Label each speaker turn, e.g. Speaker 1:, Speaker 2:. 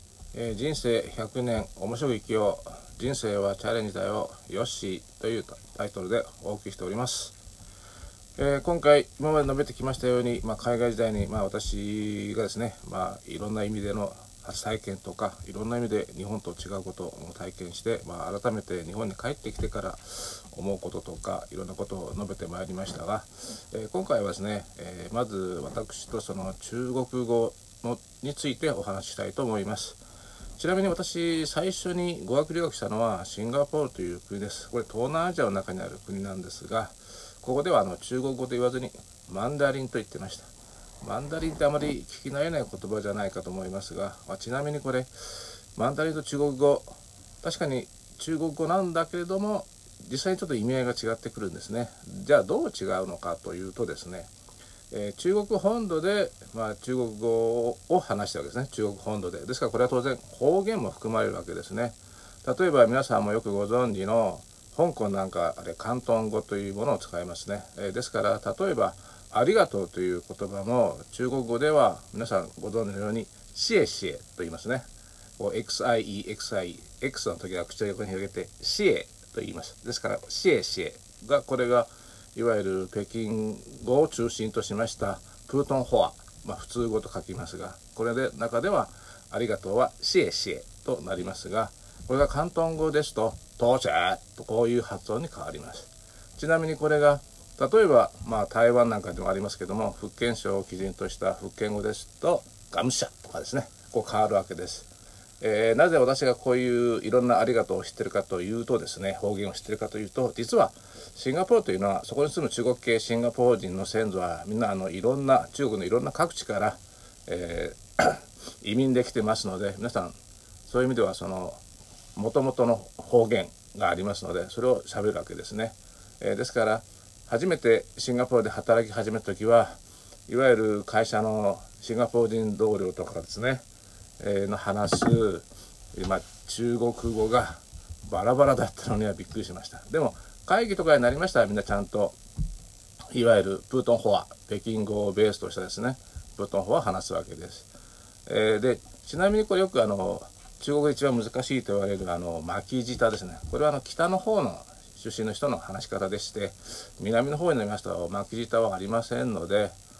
Speaker 1: えー人生100年面白く生きよう。人生はチャレンジだよ。よっしーというタイトルでお送りしております、えー今回今まで述べてきましたように、まあ、海外時代に、まあ、私がですね、まあ、いろんな意味での初体験とかいろんな意味で日本と違うことを体験して、まあ、改めて日本に帰ってきてから思うこととかいろんなことを述べてまいりましたが、えー今回はですね、えーまず私とその中国語のについてお話ししたいと思います。ちなみに私最初に語学留学したのはシンガポールという国です。これ東南アジアの中にある国なんですがここではあの中国語と言わずにマンダリンと言ってました。マンダリンってあまり聞き慣れない言葉じゃないかと思いますが、まあちなみにこれマンダリンと中国語確かに中国語なんだけれども実際にちょっと意味合いが違ってくるんですね。じゃあどう違うのかというとですねえー中国本土で、まあ、中国語を話したわけですね。中国本土で。ですからこれは当然方言も含まれるわけですね。例えば皆さんもよくご存知の香港なんかあれ広東語というものを使いますね、えーですから例えば「ありがとう」という言葉も中国語では皆さんご存知のように「シエシエ」と言いますね。こう XIEXIEX の時は口を横に広げて「シエ」と言います。ですから「シエシエ」がこれがいわゆる北京語を中心としましたプートンホア、まあ、普通語と書きますがこれで中では「ありがとう」は「シエシエ」となりますがこれが広東語ですと「到着」とこういう発音に変わります。ちなみにこれが例えば、まあ、台湾なんかでもありますけども福建省を基準とした福建語ですと「ガムシャ」とかですねこう変わるわけです。えーなぜ私がこういういろんなありがとうを知ってるかというとですね方言を知ってるかというと実はシンガポールというのはそこに住む中国系シンガポール人の先祖はみんなあのいろんな中国のいろんな各地から、えー 移民できてますので皆さんそういう意味ではその元々の方言がありますのでそれを喋るわけですね、えーですから初めてシンガポールで働き始めた時はいわゆる会社のシンガポール人同僚とかですねの話す、まあ、中国語がバラバラだったのにはびっくりしました。でも会議とかになりましたらみんなちゃんといわゆるプートンホア北京語をベースとしたですねプートンホア話すわけです、えーでちなみにこれよくあの中国で一番難しいと言われるあの巻き舌ですね。これはあの北の方の出身の人の話し方でして南の方になりますと巻き舌はありませんので